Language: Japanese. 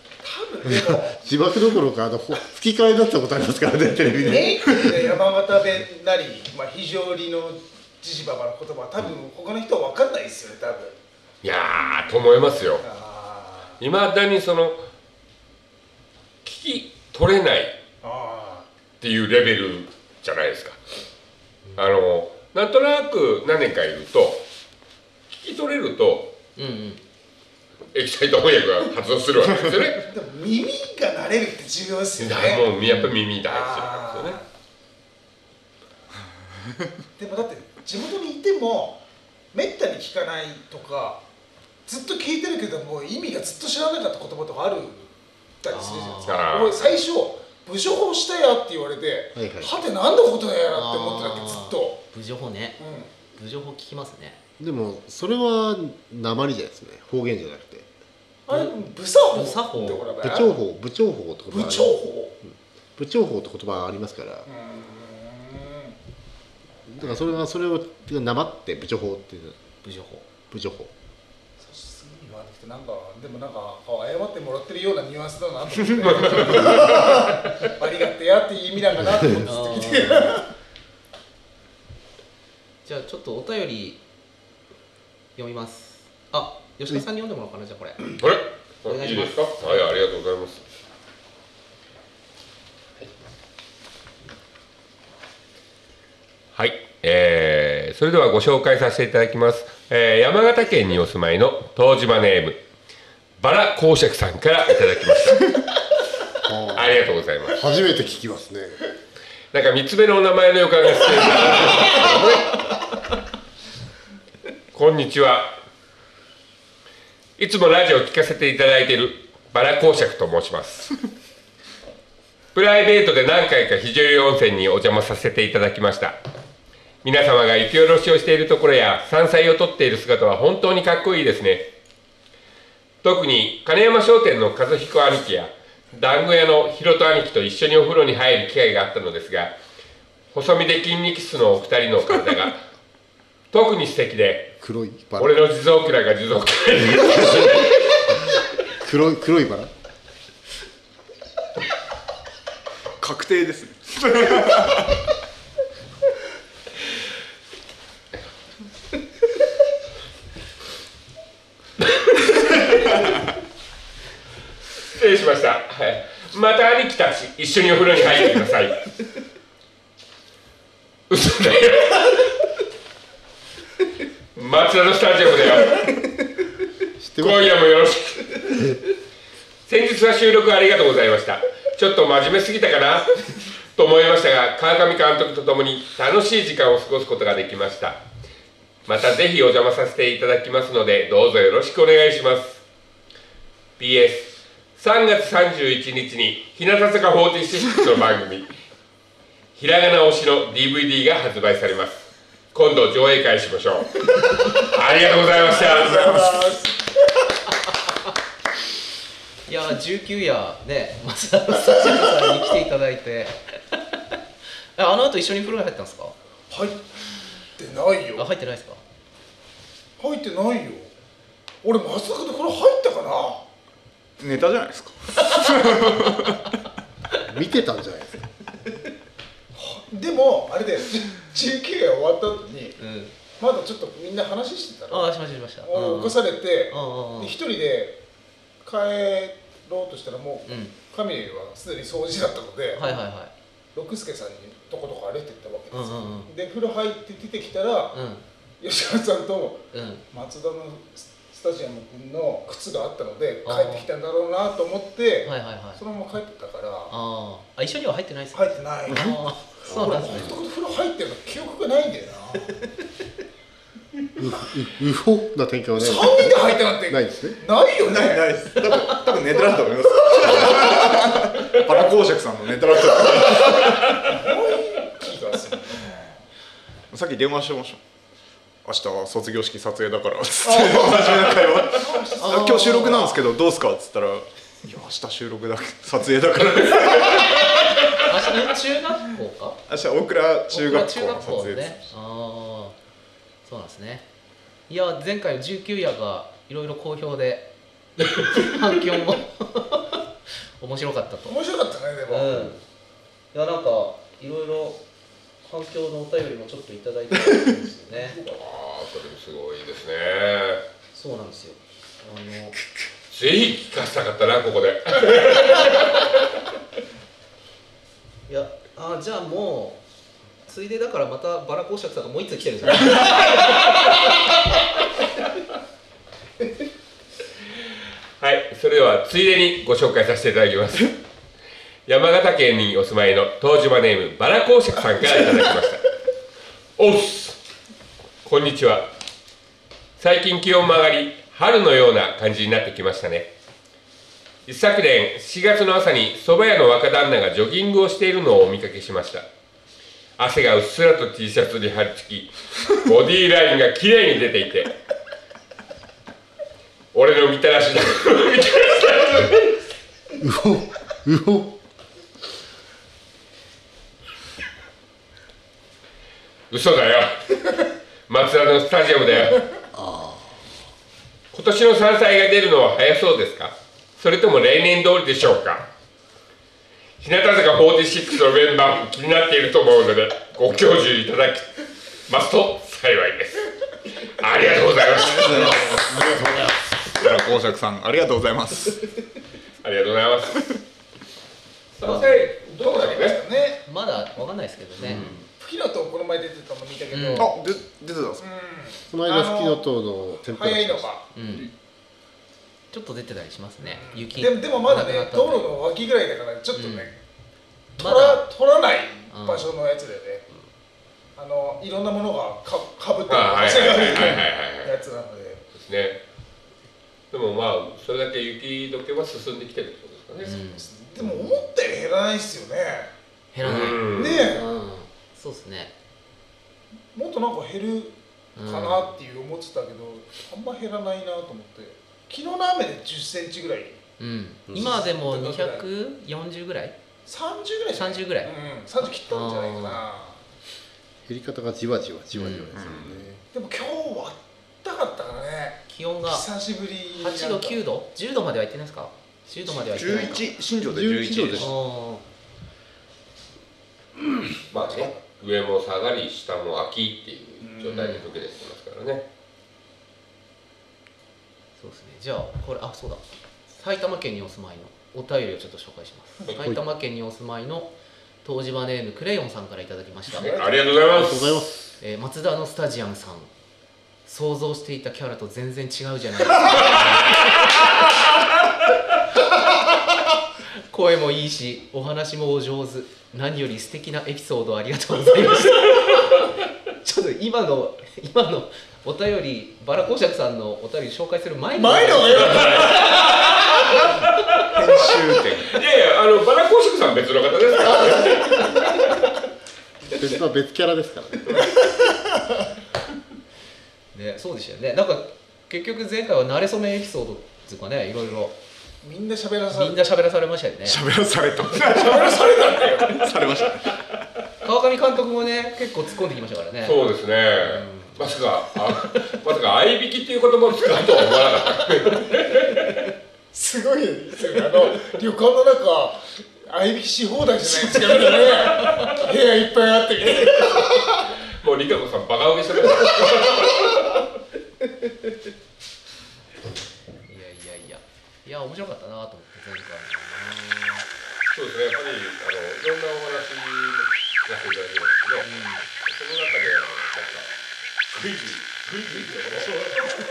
字幕どころかあのほ吹き替えだったことありますからねテレビでネイティブで山形弁なり、まあ、非常理のじじばばの言葉は多分他の人は分かんないですよね多分いやーと思いますよあいまだにその聞き取れないっーあていうレベルじゃないですかあのなんとなく何年かいると聞き取れるとうんうんエキサイト翻訳が発動するわけです よねーでも耳が慣れるって重要ですよねもうやっぱ耳大事なんですよねでもだって地元にいてもめったに聞かないとかずっと聞いてるけども意味がずっと知らなかった言葉とかあるたりするじゃないですあかー俺最初「部署法したや」って言われてはいはいはて何のことやらって思ってたっけずっと、部情報ねうん部情報聞きますねでもそれは鉛じゃないですね方言じゃなくてあれ、ブサホブサホってこと部だよ長法部長法って言葉部があり長法部長法って言葉がありますからだうーからそれはそれをなまって部長法っていうの部情報部長法んすぐ言わなくてなんかでもなんか謝ってもらってるようなニュアンスだなと思ってありがてやっていう意味なんかなと思ってずっと聞いて じゃあちょっとお便り読みますあ吉田さんに読んでもらおうかなじゃあ これあれお願いいしいまですすかはいありがとうございますはい、えーそれではご紹介させていただきます、えー山形県にお住まいの東島ネームバラ公爵さんからいただきまし たありがとうございます初めて聞きますねなんか三つ目のお名前の予感がしてるこんにちはいつもラジオを聞かせていただいているバラ公爵と申しますプライベートで何回か肘折温泉にお邪魔させていただきました皆様が雪下ろしをしているところや山菜を取っている姿は本当にかっこいいですね特に金山商店の和彦兄貴や団子屋のひろと兄貴と一緒にお風呂に入る機会があったのですが細身で筋肉質のお二人の体が 特に素敵で黒いバラ俺の地蔵蔵が地蔵蔵に 黒い黒いバラ確定ですね 失礼しました、はい、また兄貴たち一緒にお風呂に入ってください嘘だよ 松田のスタジアムだよ知ってま今す夜もよろしく先日は収録ありがとうございましたちょっと真面目すぎたかなと思いましたが川上監督と共に楽しい時間を過ごすことができましたまたぜひお邪魔させていただきますのでどうぞよろしくお願いします PS3 月31日に日向坂46の番組「ひらがな推し」の DVD が発売されます今度上映会しましょうありがとうございましたいやー19夜ね松田のスタジオさんに来ていただいて ああの後一緒に風呂に入ったんですか入ってないあよ入ってないですか入ってないよ俺松坂でこれ入ったかなネタじゃないですか見てたんじゃないですかでもあれだよ19夜終わった後にうんまだちょっとみんな話してたらああしましたしました俺うん起こされてうんうんうんで一人で帰ろうとしたらもう、うんカミレはすでに掃除だったので、はいはいはい六助さんにとことこ歩いてったわけですよ、うんうんうで風呂入って出てきたら、う吉川さんとんうん松田のススタジアム君の靴があったのであー帰ってきたんだろうなと思って、はいはいはいそのまま帰ってたからあーあ一緒には入ってないですか入ってないあーそうな俺んもですとねこと風呂入ってるの記憶がないんだよなううほな展開はない三人で入ったなんてないですねないよねないないです多分多分ネタだと思います バラ公爵さんのネタだと思いま気がするねす さっき電話してました明日卒業式撮影だからっつって真面目な会話今日収録なんですけどどうっすかっつったら「いや明日収録だ撮影だから」あ中学校か明日大倉中学校僕は中の学撮校影です、ねああそうなんですねいや前回の19夜がいろいろ好評で 反響も 面白かったと面白かったねでうんも、いやなんかいろいろ反響のお便りもちょっといただいてるんですよねああそれもすごいですね そうなんですよあのぜひ聞かせたかったなここでいやあじゃあもうついでだからまたバラ公爵さんがもう一通来てるんですよはいそれではついでにご紹介させていただきます山形県にお住まいの東島ネームバラ公爵さんからいただきましたおっすこんにちは最近気温も上がり春のような感じになってきましたね一昨年4月の朝に蕎麦屋の若旦那がジョギングをしているのをお見かけしました汗がうっすらと T シャツに張り付きボディーラインが綺麗に出ていて俺のみたらしだみたらしだうほうほ嘘だよ 松田のスタジアムだよ今年の山菜が出るのは早そうですかそれとも例年通りでしょうか日向坂46のメンバーも気になっていると思うのでご教授いただきますと幸いですありがとうございましたバラ公爵さんありがとうございますありがとうございます山菜どうだろうねね まだわかんないですけどね、吹きのとこの前出てたの見たけど、うんあで出てたんですかこの間吹きの塔の天ぷら早いのしましかうんちょっと出てたりしますね雪でもでもまだねなくなったんで道路の脇ぐらいだからちょっとね、ま取らだ取らない場所のやつだよね、あのいろんなものがかかぶってあはいはいはいはいはいるはいやつなのでですねでもまあそれだけ雪解けは進んできてるってことですかね、でも思ったより減らないっすよね減らない、うん、うんねえそうですね、もっとなんか減るうんかなっていう思ってたけど、あんま減らないなと思って昨日の雨で1 0ンチぐらいうん、今でも240ぐらい30ぐらいじゃない30ぐらいうん、30切ったんじゃないかな減り方がじわじわじわじわですよね、でも今日はあったかったからね気温が久しぶり8度9度10度まではいってないですか10度まではいってないか11新庄で11 11ででししまあね上も下がり下も空きっていう状態に解けてきてますからね、そうですねじゃあこれあそうだ埼玉県にお住まいのお便りをちょっと紹介します埼玉県にお住まいの湯治場ネームクレヨンさんからいただきました、ありがとうございありまがとうございますすえー、松田のスタジアムさん想像していたキャラと全然違うじゃないです か声もいいしお話もお上手何より素敵なエピソードありがとうございま したちょっと今の今のお便りバラ公爵さんのお便り紹介する前に前の方がよかった編集点いやいやあのバラ公爵さん別の方ですから別は別キャラですからねね、そうでしたよねなんか結局前回は慣れ初めエピソードっていうかねいろいろみんな喋らさみれんてな喋らされましたよね喋らされた喋らされたんだよされました川上監督もね結構突っ込んできましたからねそうですね、まさかあまさか合いびきっていう言葉を使うとは思わなかったすごいですよねあの旅館の中合いびきし放題じゃないですかみんなね部屋いっぱいあってもうリカ子さんバカ受けしてるからいやいやいやいや面白かったなと思って前回そうですね、やっぱりあのいろんなお話をやっていただきましたね、その中であのなんかクイズクイズってい